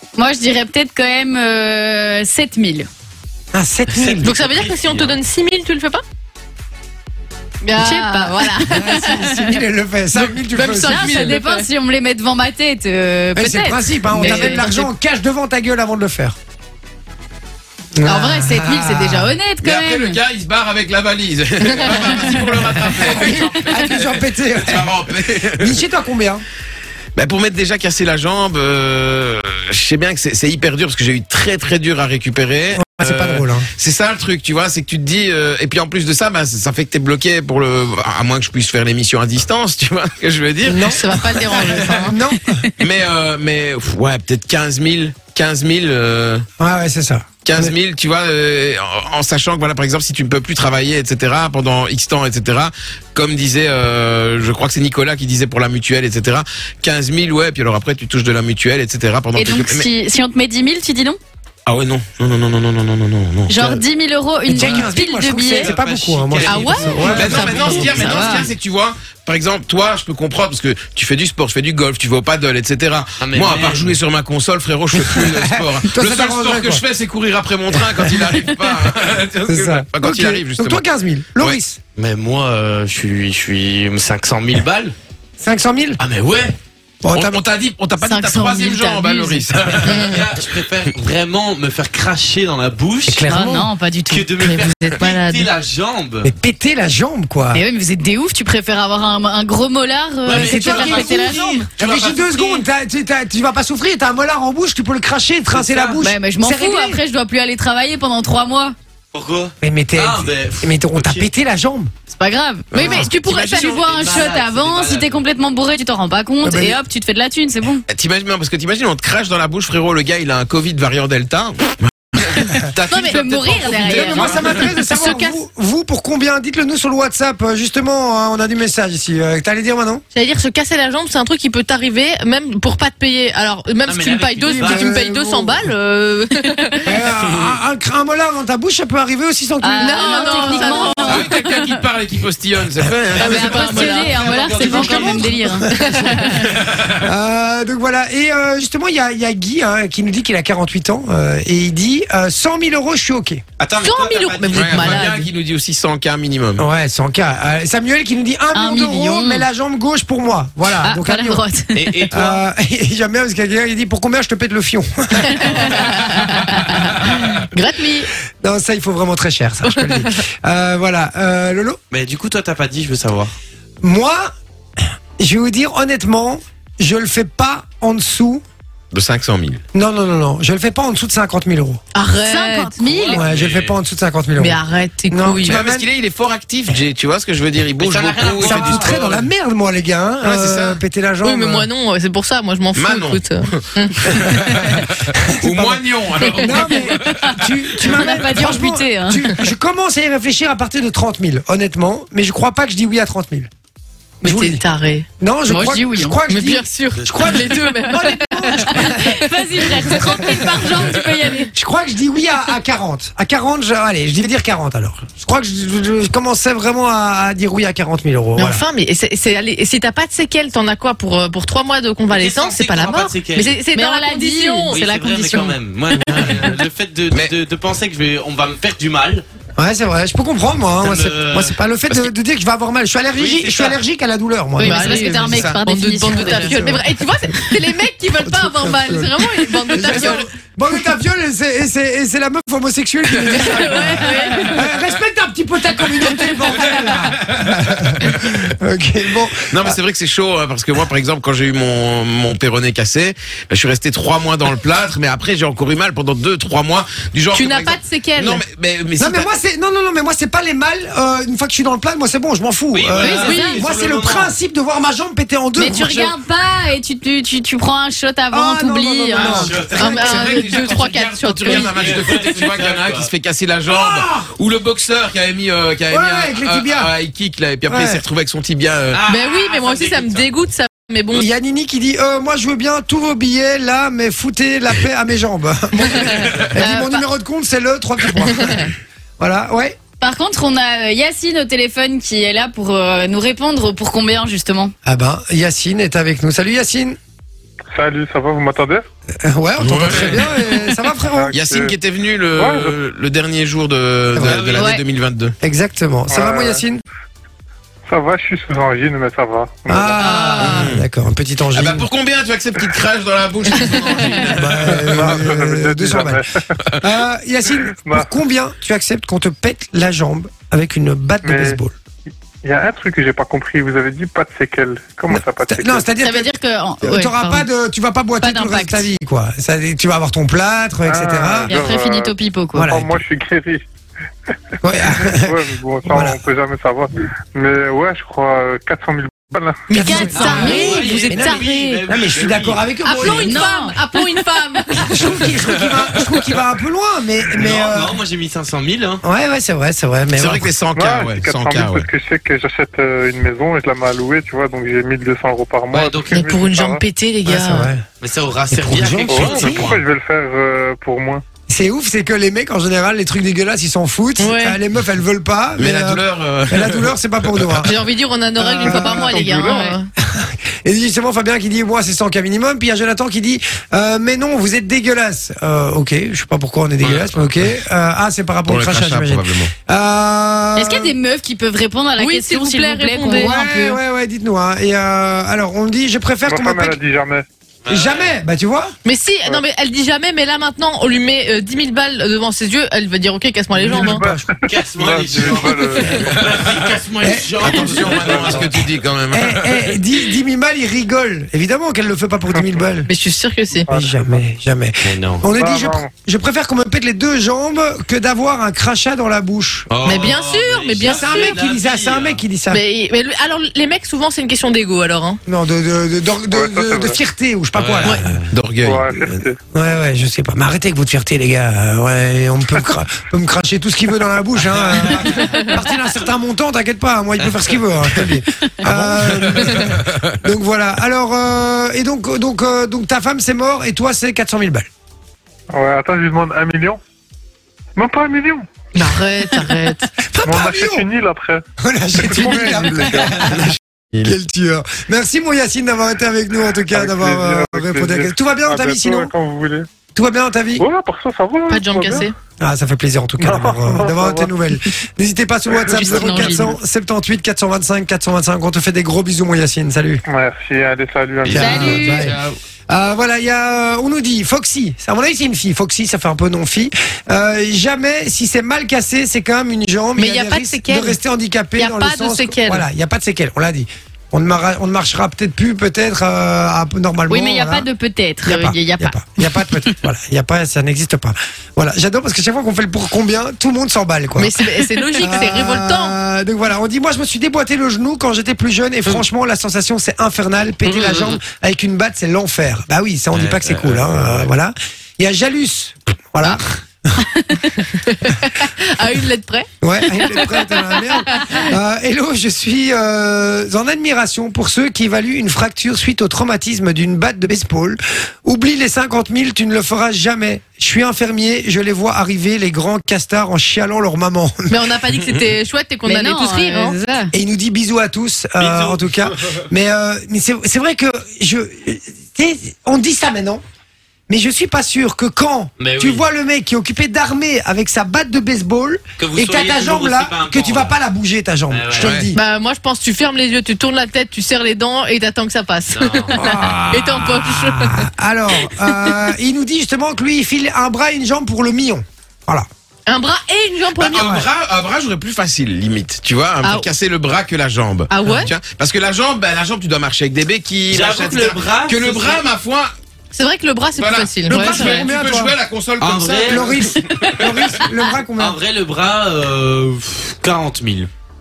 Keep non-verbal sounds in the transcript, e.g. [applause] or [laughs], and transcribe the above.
Moi, je dirais peut-être quand même euh, 7000. Ah, 7000. [laughs] Donc ça veut dire que si on te donne 6000, tu le fais pas Je sais pas, [laughs] voilà. Ah, 6000, elle le fait. 5000, tu le fais même aussi. ça, Non, ça je le dépend fais. si on me les met devant ma tête. euh, Eh, C'est le peut-être. principe, hein, on Mais- t'amène l'argent en cash devant ta gueule avant de le faire. En Ah. vrai, 7000, c'est déjà honnête Mais quand après, le même. gars, il se barre avec la valise. [laughs] Il va [laughs] pas partir pour le rattraper. Ah, tu genre pété. ouais. [laughs] [laughs] Il va ramper. Michi, toi combien Bah pour m'être déjà cassé la jambe, euh, je sais bien que c'est c'est hyper dur parce que j'ai eu très très dur à récupérer. Ah, C'est pas Euh, [laughs] drôle. Hein. C'est ça le truc, tu vois, c'est que tu te dis euh, et puis en plus de ça, bah, ça- ça fait que t'es bloqué pour le à moins que je puisse faire l'émission à distance, tu vois ce que je veux dire. Non, ça va pas le déranger. ça, hein. Non Mais euh, mais pff, ouais, peut-être 15 000, 15 000. euh, Ah, Ouais, ouais, c'est ça. 15 000, tu vois, euh, en, en sachant que voilà, par exemple, si tu ne peux plus travailler, etc., pendant X temps, etc., comme disait, euh, je crois que c'est Nicolas qui disait pour la mutuelle, etc., 15 000, ouais, puis alors après, tu touches de la mutuelle, etc., pendant Et quelques- donc, Mais- si, si on te met 10 000, tu dis non Ah ouais, non, non, non, non, non, non, non, non, non, non, non. Genre 10 000 euros, une Tiens, 15 000, pile moi, je de trouve que billets. c'est- C'est pas beaucoup. hein, moi, je Ah trouve. ouais Mais Bah non, Ça mais va. non, ce qu'il y a, mais non, Ça ce qu'il y a, va. c'est que tu vois, par exemple, toi, je peux comprendre parce que tu fais du sport, je fais du golf, tu vas au paddle, etc. Ah, mais Moi, à merde. part jouer sur ma console, frérot, je fais plus de sport. Toi, Le ça seul t'arrangerait, sport que quoi. je fais, c'est courir après mon train quand il arrive pas. Tu vois ce que je C'est veux ça. dire euh, bah, Enfin, Quand Ok. il arrive, justement. Donc toi 15 000. Loris, Mais moi, euh, je suis, je suis 500 000 balles. 500 000 Ah, mais ouais. Bon, Oh, on t'as- on t'a dit, on t'a pas dit ta 500 000, troisième jambe, hein, t'abuses. Loris. Les [laughs] gars, je préfère vraiment me faire cracher dans la bouche Ah non, pas du tout. que de me Mais faire [laughs] vous êtes malade. péter la jambe. Mais péter la jambe, quoi. Mais oui, mais vous êtes des oufs, tu préfères avoir un, un gros molar euh, Ouais, mais que c'est de te toi qui faire as péter la souffert. jambe. Tu vas Réfléchis pas deux souffrir. secondes, t'as- tu t'as- tu vas pas souffrir, t'as un molar en bouche, tu peux le cracher, tracer ça. la bouche. Ouais, mais je m'en C'est fous, réglé. après je dois plus aller travailler pendant 3 mois. Pourquoi Mais, mais t'es- Ah, mais- mais t'es- on t'a Ok. pété la jambe. C'est pas grave. Ah, Oui, mais tu pourrais t'imagines, pas lui on boire est un malade, shot on est avant, malade. si t'es complètement bourré, tu t'en rends pas Ah compte, bah, mais- et hop, tu te fais de la thune, c'est bon. T'imagines, non, parce que t'imagines, on te crache dans la bouche, frérot, le gars, il a un Covid variant Delta. T'as Non, mais- tu vas Je vais peut-être mourir en profiter. derrière. Non, mais moi, ça m'intéresse [laughs] de savoir, Se casse. vous, vous, pour combien Dites-le nous sur le WhatsApp. Euh, Justement, hein, on a du message ici. Euh, T'allais dire maintenant J'allais dire, se casser la jambe, c'est un truc qui peut t'arriver, même pour pas te payer. Alors, même Non, si mais tu là, me payes avec deux, une si tu me image, payes euh, 200 bon. [laughs] balles, euh, Ah, Euh, Un, un, cr- un molar dans ta bouche, ça peut arriver aussi sans que tu Ah, le- non, non, ça techniquement, va. Ah oui, quelqu'un qui te parle et qui postillonne, c'est fait. hein. Ah, mais c'est après, pas un c'est- molard. Un molard, c'est c'est pas encore le vraiment- même délire. hein. Euh, donc voilà. Et euh, justement, il y a, il y a Guy hein, qui nous dit qu'il a 48 ans euh, et il dit euh, 100 000 euros, je suis OK. Attends, mais 100 toi, 000 t'as euros. pas Mais dit- vous Ouais, êtes Fabien malade. qui nous dit aussi 100K minimum. Ouais, 100 k Euh, Samuel qui nous dit 1 Un million d'euros, million. mais la jambe gauche pour moi. Voilà. Ah, donc pas un la million. droite. Et, et toi Euh, [laughs] et j'aime bien parce qu'il y a quelqu'un qui dit pour combien je te pète le fion. [laughs] Gratte-mi. non, ça il faut vraiment très cher, ça. Je te le [laughs] dis. Euh, voilà, Euh, Lolo. Mais du coup, toi, t'as pas dit, je veux savoir. Moi, je vais vous dire honnêtement, je le fais pas en dessous. De 500 000. Non, non, non, non, je le fais pas en dessous de 50 000 euros. Arrête. 50 000 Ouais, je le fais pas en dessous de 50 000 euros. Mais arrête tes Non, couilles. tu Tu vois, vas parce même- qu'il est, il est fort actif, Jay. Tu vois ce que je veux dire Il bouge ça n'a rien à beaucoup. il voir. Ça fait me du foutrait sport. dans la merde, moi, les gars. hein. Ouais, c'est ça. Euh, péter la jambe. Oui, mais moi non, c'est pour ça, moi je m'en fous. Manon. écoute. Ou moignon, alors. Non, mais tu, tu On m'amènes- n'a pas dit franchement, amputé, hein. tu- je commence à y réfléchir à partir de 30 000, honnêtement. Mais je crois pas que je dis oui à 30 000. Mais Je vous le t'es dis. taré. Non, je Moi crois, je dis oui. je hein. crois que je Mais dis. bien sûr. Je Je crois les deux même. Vas-y, frère, 30 000 par jambe, tu peux y aller. Je crois que je dis oui à, à 40. À 40, je, allez, je vais dire 40 alors. Je crois que je, je- je commençais vraiment à, à dire oui à 40 000 euros. Mais voilà. enfin, mais c'est, c'est- allez, si t'as pas de séquelles, t'en as quoi pour euh, pour trois mois de convalescence censé C'est pas la qu'on aura pas mort. de séquelles. Mais c'est, c'est Mais dans on la l'a dit. condition. Oui, c'est la vrai, mais condition. quand même. Moi, euh, le fait de, Mais- de, de penser que je vais, on va me faire du mal. Ouais, c'est vrai. Je peux comprendre, moi. hein. Ça Moi, me- c'est- moi, c'est pas le fait Parce de, de dire que je vais avoir mal. Je suis allergique, Oui, c'est je suis ça. allergique à la douleur, moi. Oui, Bah, mais c'est parce allez, que t'es un c'est mec, ça. par Bande de, définition. bande de ta déjà. gueule. Mais vrai, et tu vois, c'est, c'est les mecs qui veulent pas avoir mal. C'est vraiment une bande de ta gueule. Bon, mais ta viole, et c'est- et c'est et c'est la meuf homosexuelle qui me [laughs] dit ça. Euh, Respecte un petit peu ta communauté, bordel. là. ok, bon. [laughs] Non mais c'est vrai que c'est chaud hein, parce que moi par exemple quand j'ai eu mon mon péroné cassé, ben, je suis resté trois mois dans le plâtre mais après j'ai encore eu mal pendant deux trois mois du genre. Tu que, n'as par pas de exemple- séquelles. Non mais mais, mais si Non mais t'as- moi c'est non non non mais moi c'est pas les mâles euh, une fois que je suis dans le plat moi c'est bon je m'en fous. Oui, Euh, oui, c'est oui, ça. moi Sur c'est le le moment. principe de voir ma jambe péter en deux. Mais tu Franchement, regardes pas et tu, tu, tu, tu prends un shot avant, Ah, non, t'oublies. non, non, non, hein. non. C'est vrai que- c'est vrai que Un, déjà, deux, quand trois, tu regardes- quatre, sur quand tu regardes un match de foot et tu vois qu'il y en a un qui se fait casser la jambe ou le boxeur qui avait mis euh, qui avait Ouais, mis un- avec les un- tibias. un high kick là et puis après Ouais. il s'est retrouvé avec son tibia. euh, Ah. Ben oui, mais moi aussi ça me dégoûte. dégoûte ça. Mais bon. Il y a Nini qui dit euh, moi je veux bien tous vos billets là mais foutez la paix à mes [laughs] jambes. Elle dit, Euh, bah- mon pas- numéro de compte c'est le 3 petits points. voilà ouais. Par contre, on a euh, Yacine au téléphone qui est là pour euh, nous répondre pour combien justement Ah ben Yacine est avec nous. Salut Yacine. Salut, ça va, vous m'entendez Euh, ouais on t'entend Ouais. très bien. et ça va frérot. Yacine qui était venu le, Ouais, je- le dernier jour de, de- Ouais, de l'année ouais. 2022. Exactement. Euh, Ça va Ouais, moi ouais. Yacine. Ça va, je suis sous angine, mais ça va. Ah, d'accord un petit Ah angine. bah pour combien tu acceptes qu'il te crache dans la bouche Bah, Non, je ne euh, le dis 200 jamais. balles. Euh, Yacine, Bah. pour combien tu acceptes qu'on te pète la jambe avec une batte de Mais- baseball Il y a un truc que j'ai pas compris, vous avez dit pas de séquelles. Comment ça, pas de séquelles Non, c'est-à-dire Ça veut que dire que. en- euh, ouais, t'auras pardon. pas de, tu vas pas boiter Pas tout le reste de d'impact. ta vie, quoi. Ça, tu vas avoir ton plâtre, etc. Ah. Et après, Genre, euh, finito pipo quoi. voilà. Oh, moi, je suis [laughs] guéri. Ouais. Ah, Ouais, mais bon, ça, Voilà. on peut jamais savoir. Mais ouais, je crois euh, 400 000 balles. Mais Quatre vous- tarés, Ah, oui. vous Mais êtes non, tarés. Non, mais je suis d'accord avec eux. Appelons une Non. femme, appelons une femme. Je trouve qu'il je trouve qu'il va, je trouve qu'il va un peu loin, mais, mais, non, euh, non, moi j'ai mis 500 000. Hein. ouais, ouais, c'est vrai, c'est vrai, mais [laughs] C'est ouais. vrai que les 100K, Ouais, ouais, c'est 400 100K, 000 ouais. parce que je sais que j'achète euh, une maison et je la mets à louer, tu vois, donc j'ai 1200 euros par mois. Ouais, donc, Mais pour une jambe pétée. pétée, les Ouais, c'est gars. vrai. Mais ça aura Et pour servi à une quelque jambe chose. hein. pétée. Pourquoi je vais le faire euh, pour moi C'est ouf, c'est que les mecs, en général, les trucs dégueulasses, ils s'en foutent. Ouais. Euh, Les meufs, elles veulent pas. Mais la euh, douleur. euh, mais la douleur, c'est pas pour nous. hein. J'ai envie de dire, on a nos règles une fois par mois, les gars. hein. Et justement, Fabien qui dit, moi, c'est 100 cas minimum. Puis il y a Jonathan qui dit, euh, mais non, vous êtes dégueulasse. Euh, ok, je sais pas pourquoi on est dégueulasse, mais ok. Euh, ah, c'est par rapport Pour au le crachat, crachat, j'imagine. probablement. Euh... Est-ce qu'il y a des meufs qui peuvent répondre à la Oui, question s'il vous plaît, qu'on répondez. voit un Ouais, peu ouais, ouais, dites-nous. Hein. Et euh, alors, on me dit, je préfère Ma qu'on femme, elle a m'appelle. dit jamais. Jamais Bah, tu vois Mais si, non mais elle dit jamais, mais là maintenant, on lui met euh, 10 000 balles devant ses yeux, elle va dire ok, casse-moi les jambes. hein. pas. Casse-moi Ouais, les je vais jambes. pas le- Vas-y, Casse-moi les jambes. Attention maintenant à ce que tu dis quand même. hein, Eh, eh, 10, 10 000 balles, il rigole. Évidemment qu'elle le fait pas pour 10 000 balles. Mais je suis sûr que si. Mais jamais, jamais. Mais non. On a Ah, dit, je, pr- non. je préfère qu'on me pète les deux jambes que d'avoir un crachat dans la bouche. Oh, Mais bien sûr, mais bien C'est un mec qui dit ça, c'est un mec qui dit ça. Mais, mais le- alors les mecs souvent c'est une question d'ego alors. Hein. Non, de, de, de, de, Ouais, ça, de- c'est de vrai. fierté, ou je sais pas quoi. là. [laughs] d'orgueil. Ouais, fierté. Ouais, ouais, je sais pas. Mais arrêtez avec votre fierté, les gars. Euh, ouais, on peut me, cra- peut me cracher tout ce qu'il veut dans la bouche. Hein. [laughs] Euh, À partir d'un certain montant, t'inquiète pas. Moi, il peut faire ce qu'il veut. hein, je te le dis. Ah Euh, donc voilà. Alors, euh, et donc, donc, euh, donc ta femme, c'est mort et toi, c'est 400 000 balles. Ouais, attends, je lui demande un million. Même pas un million. Arrête, [laughs] arrête. Mais on Papa, achète bah, une île après. On achète une île, là. Combien une île, les gars Quel tueur. Merci, mon Yacine, d'avoir été avec nous, en tout cas, Avec d'avoir plaisir, euh, avec répondu à la plaisir. question. Tout va bien dans À ta bientôt, vie, sinon Quand vous voulez. Tout va bien dans ta vie Ouais, par ça, ça va. Pas de jambes tout va bien. cassées. Ah, ça fait plaisir en tout cas d'avoir, euh, d'avoir tes nouvelles. N'hésitez pas sur WhatsApp Juste une 0478 425 425. On te fait des gros bisous, mon Yacine. Salut. Merci, allez, salut. à bientôt. Salut. Bye. Euh, voilà, il y a, euh, on nous dit Foxy. À mon avis, c'est une fille. Foxy, ça fait un peu non fille. Euh, jamais, si c'est mal cassé, c'est quand même une jambe. Mais Il y a des pas de risques séquelles. De rester handicapé. Y a dans pas le de sens que- séquelles. Voilà, il y a pas de séquelles. On l'a dit. On ne, marra- on ne marchera peut-être plus, peut-être euh, à- normalement. Oui, mais il n'y a voilà. pas de peut-être. Il Il n'y a pas. Il n'y a pas de peut-être. Voilà, il y a pas, ça n'existe pas. Voilà, j'adore parce que chaque fois qu'on fait le pour combien, tout le monde s'emballe quoi. Mais c'est c'est logique, c'est Euh, révoltant. donc voilà, on dit moi je me suis déboîté le genou quand j'étais plus jeune et franchement la sensation c'est infernal. Péter la jambe avec une batte c'est l'enfer. Bah oui, ça on dit pas que c'est cool. hein, euh, voilà. Il y a Jalus. Voilà. À une lettre près. Ouais, elle est prête à la merde. Euh, hello, je suis euh, en admiration pour ceux qui évaluent une fracture suite au traumatisme d'une batte de baseball. Oublie les 50 000, tu ne le feras jamais. Je suis infirmier, je les vois arriver, les grands castards en chialant leur maman. Mais on n'a pas dit que c'était chouette et qu'on Mais allait non, tous rire. hein. euh, c'est ça. Et il nous dit bisous à tous, euh, Bisous. en tout cas. Mais, euh, mais c'est c'est vrai que je, tu sais, on dit ça maintenant. Mais je suis pas sûr que quand Mais tu oui. vois le mec qui est occupé d'armée avec sa batte de baseball Que vous et que t'as soyez ta toujours jambe là, aussi pimpant, que tu vas ouais. pas la bouger ta jambe. hein. Eh Ouais, je te ouais. le dis. Bah moi je pense tu fermes les yeux, tu tournes la tête, tu serres les dents et t'attends que ça passe. [laughs] et t'empoches. Ah. [laughs] Alors, euh, il nous dit justement que lui, il file un bras et une jambe pour le million. Voilà. Un bras et une jambe pour Bah, le mien. un, bras, un bras, j'aurais plus facile, limite. Tu vois, un Ah peu ou- casser le bras que la jambe. Ah ouais Tu vois, Parce que la jambe, bah, la jambe, tu dois marcher avec des béquilles. J'avoue machin, que le etc. bras, Que le ce bras, serait- ma foi. C'est vrai que le bras c'est voilà. plus facile. Le Ouais, bras, c'est tu peux- vrai. tu Combien, peux toi jouer à la console En comme ça. vrai, Loris, Loris, le bras En combien vrai, le bras, euh, pff, 40 000.